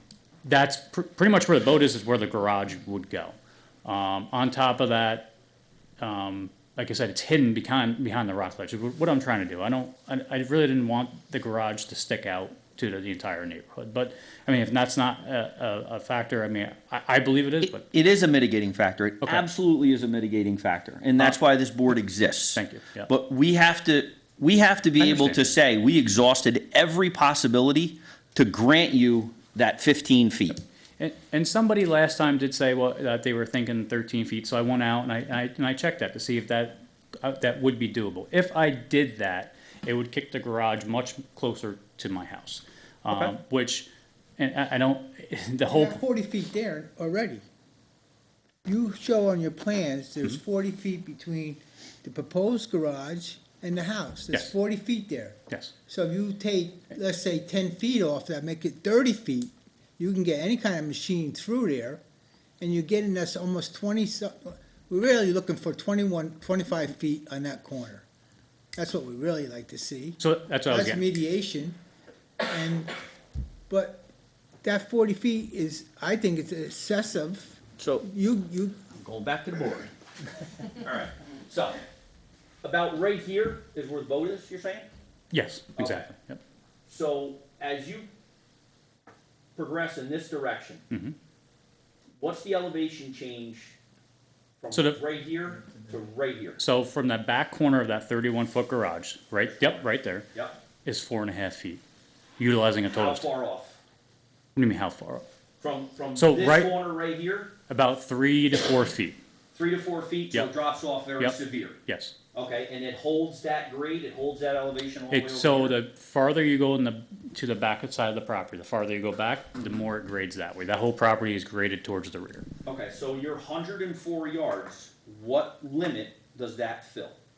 that's pr- pretty much where the boat is, is where the garage would go. Um, on top of that, um, like I said, it's hidden behind, behind the rock ledge. Wh- What I'm trying to do, I don't, I, I really didn't want the garage to stick out to the, the entire neighborhood. But, I mean, if that's not a, a, a factor, I mean, I, I believe it is, It- but it is a mitigating factor. It Okay. absolutely is a mitigating factor, and that's why this board exists. Thank you, yeah. But we have to we have to I be able to understand. say we exhausted every possibility to grant you that 15 feet. And, and somebody last time did say, well, that they were thinking thirteen feet, so I went out and I, I, and I checked that to see if that, uh, that would be doable. If I did that, it would kick the garage much closer to my house. Okay. Um, which, and I, I don't, the You whole, have forty feet there already. You show on your plans, there's forty feet between the proposed garage and the Yes. house, there's forty feet there. yes, So if you take, let's say, ten feet off that, make it thirty feet, you can get any kind of machine through there, and you're getting us almost twenty, so- we're really looking for 21, 25 feet on that corner. That's what we really like to see. so that's what I was That's getting, mediation, and, but that forty feet is, I think it's excessive. So You, you, Going back to the board. All right, so, about right here is where the boat is, you're saying? yes, exactly, yep. So as you progress in this Mm-hmm. direction, what's the elevation change from So the- right here to right here? So from that back corner of that thirty-one foot garage, right, yep, right there, Yep, is four and a half feet, utilizing a total how of, what far off? do you mean, how far? From, from So this right- corner right here, About three to four feet, three to four feet, so Yep. it drops off very Yep. severe. yes. Okay, and it holds that grade, it holds that elevation all the way It, over so here? the farther you go in the, to the back side of the property, the farther you go back, the more it grades that way. That whole property is graded towards the rear. Okay, so your hundred and four yards, what limit does that fill?